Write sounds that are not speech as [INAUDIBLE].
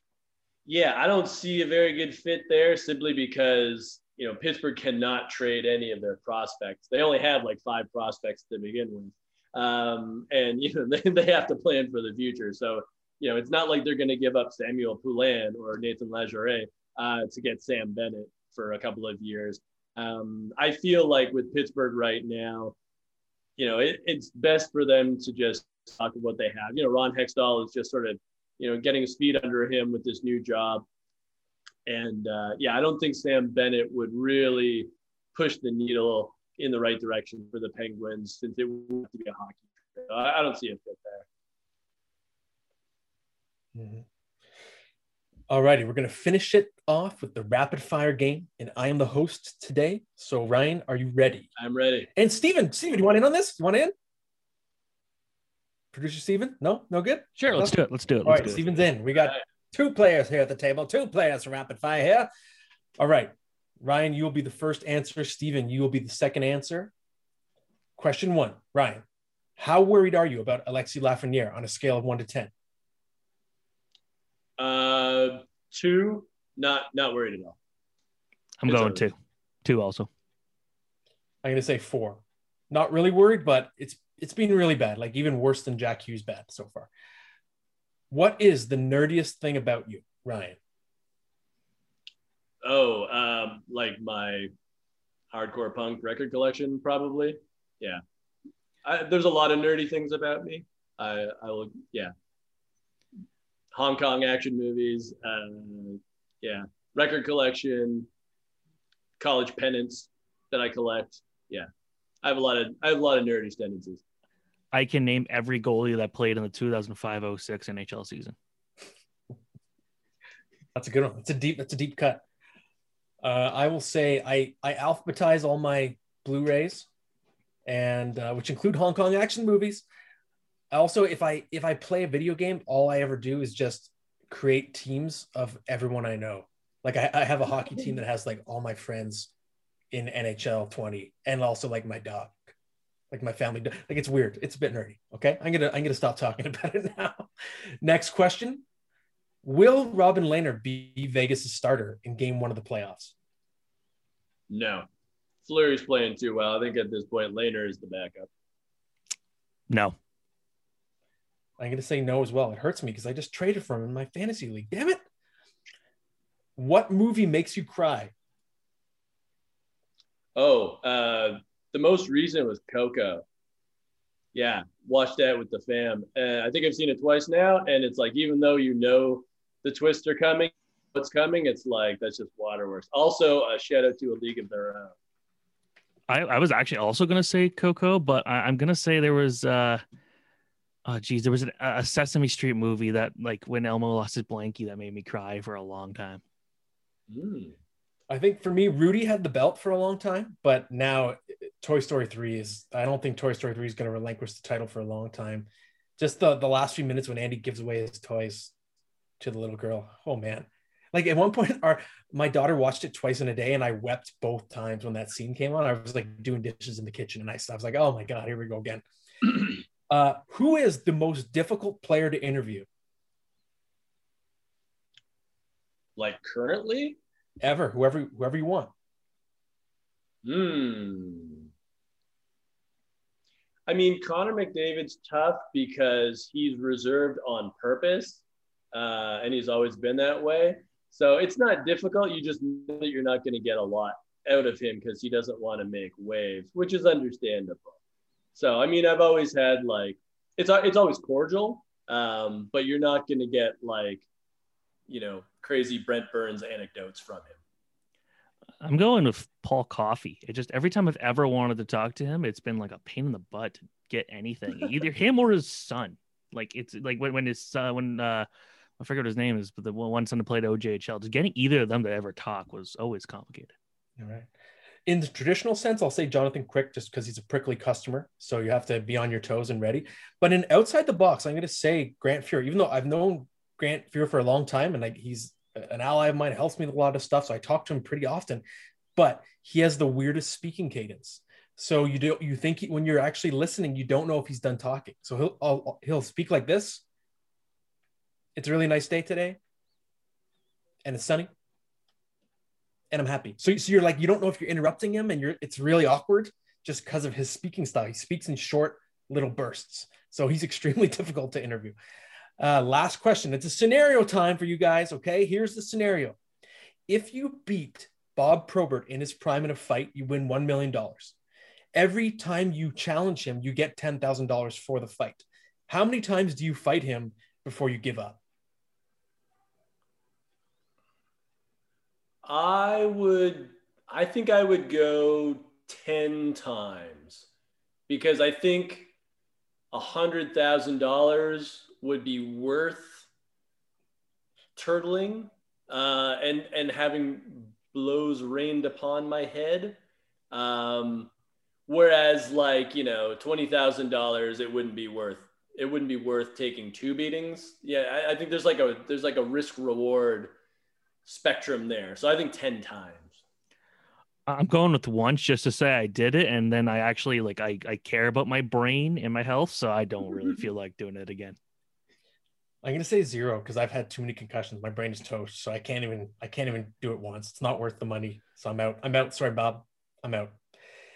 Yeah, I don't see a very good fit there simply because you know, Pittsburgh cannot trade any of their prospects. They only have like five prospects to begin with. Um, and, you know, [LAUGHS] they, they have to plan for the future. So, you know, it's not like they're going to give up Samuel Poulin or Nathan Legare uh, to get Sam Bennett for a couple of years. Um, I feel like with Pittsburgh right now, you know, it, it's best for them to just talk about what they have. You know, Ron Hextall is just sort of, you know, getting feet under him with this new job. And uh, yeah, I don't think Sam Bennett would really push the needle in the right direction for the Penguins since it would have to be a hockey. I, I don't see a fit there. Mm-hmm. All righty, we're going to finish it off with the rapid fire game, and I am the host today. So, Ryan, are you ready? I'm ready. And Steven, Steven, you want in on this? You want in? Producer Steven? No, no good. Sure, let's do it. Let's do it. Let's All right, Steven's in. We got Two players here at the table, two players for rapid fire here. All right. Ryan, you will be the first answer. Steven, you will be the second answer. Question one Ryan, how worried are you about Alexis Lafreniere on a scale of one to 10? Uh, two, not not worried at all. I'm it's going two, two also. I'm going to say four. Not really worried, but it's it's been really bad, like even worse than Jack Hughes bad so far. What is the nerdiest thing about you, Ryan? Oh, um, like my hardcore punk record collection, probably. Yeah, I, there's a lot of nerdy things about me. I, I will, yeah. Hong Kong action movies, uh, yeah, record collection, college pennants that I collect. Yeah, I have a lot of I have a lot of nerdy tendencies. I can name every goalie that played in the 2005-06 NHL season. That's a good one. It's a deep. That's a deep cut. Uh, I will say I I alphabetize all my Blu-rays, and uh, which include Hong Kong action movies. Also, if I if I play a video game, all I ever do is just create teams of everyone I know. Like I, I have a hockey team that has like all my friends in NHL 20, and also like my dog like my family like it's weird. It's a bit nerdy okay? I'm gonna i'm gonna stop talking [LAUGHS] about it now. Next question. Will robin lehner be vegas' starter in game one of the playoffs? No. Fleury's playing too well. I think at this point lehner is the backup. No. I'm gonna say no as well. It hurts me because i just traded for him in my fantasy league. Damn it. What movie makes you cry? Oh uh the most recent was Coco. Yeah, watched that with the fam. And I think I've seen it twice now. And it's like, even though you know the twists are coming, what's coming, it's like, that's just waterworks. Also, a shout out to A League of Their Own. I, I was actually also going to say Coco, but I, am going to say there was uh, Oh geez, there was an, a Sesame Street movie that like when Elmo lost his blankie that made me cry for a long time. Mm. I think for me, Rudy had the belt for a long time, but now Toy Story 3 is, I don't think Toy Story 3 is going to relinquish the title for a long time. Just the, the last few minutes when Andy gives away his toys to the little girl. Oh man. Like at one [LAUGHS] point, our my daughter watched it twice in a day, and I wept both times when that scene came on. I was like doing dishes in the kitchen, and I, I was like, "Oh my god, here we go again." [CLEARS THROAT] uh, who is the most difficult player to interview Like currently? Ever? Whoever whoever you want. Hmm. I mean, Connor McDavid's tough because he's reserved on purpose, uh, and he's always been that way. So it's not difficult. You just know that you're not going to get a lot out of him because he doesn't want to make waves, which is understandable. So I mean, I've always had like it's it's always cordial, um, but you're not going to get like you know crazy Brent Burns anecdotes from him. I'm going with Paul Coffey. It just every time I've ever wanted to talk to him, it's been like a pain in the butt to get anything, either him or his son. Like it's like when when his uh, when uh, I forget what his name is, but the one son that played OJHL, just getting either of them to ever talk was always complicated. All right. In the traditional sense, I'll say Jonathan Quick just because he's a prickly customer. So you have to be on your toes and ready. But in outside the box, I'm going to say Grant Fuhr, even though I've known Grant Fuhr for a long time and like he's an ally of mine, helps me with a lot of stuff. So I talk to him pretty often, but he has the weirdest speaking cadence. So you do you think he, when you're actually listening, you don't know if he's done talking. So he'll I'll, he'll speak like this. It's a really nice day today, and it's sunny, and I'm happy. So, so you're like you don't know if you're interrupting him, and you're it's really awkward just because of his speaking style. He speaks in short little bursts, so he's [LAUGHS] extremely difficult to interview. Uh, last question. It's a scenario time for you guys. Okay, here's the scenario: if you beat Bob Probert in his prime in a fight, you win one million dollars. Every time you challenge him, you get ten thousand dollars for the fight. How many times do you fight him before you give up? I would, I think I would go 10 times because I think a hundred thousand dollars would be worth turtling uh, and, and having blows rained upon my head. Um, whereas like, you know, $20,000, it wouldn't be worth, it wouldn't be worth taking two beatings. Yeah. I, I think there's like a, there's like a risk reward spectrum there. So I think 10 times. I'm going with once just to say I did it, and then I actually like I, I care about my brain and my health, so I don't really [LAUGHS] feel like doing it again. I'm gonna say zero because I've had too many concussions. My brain is toast, so I can't even I can't even do it once. It's not worth the money. So I'm out. I'm out. Sorry, Bob. I'm out.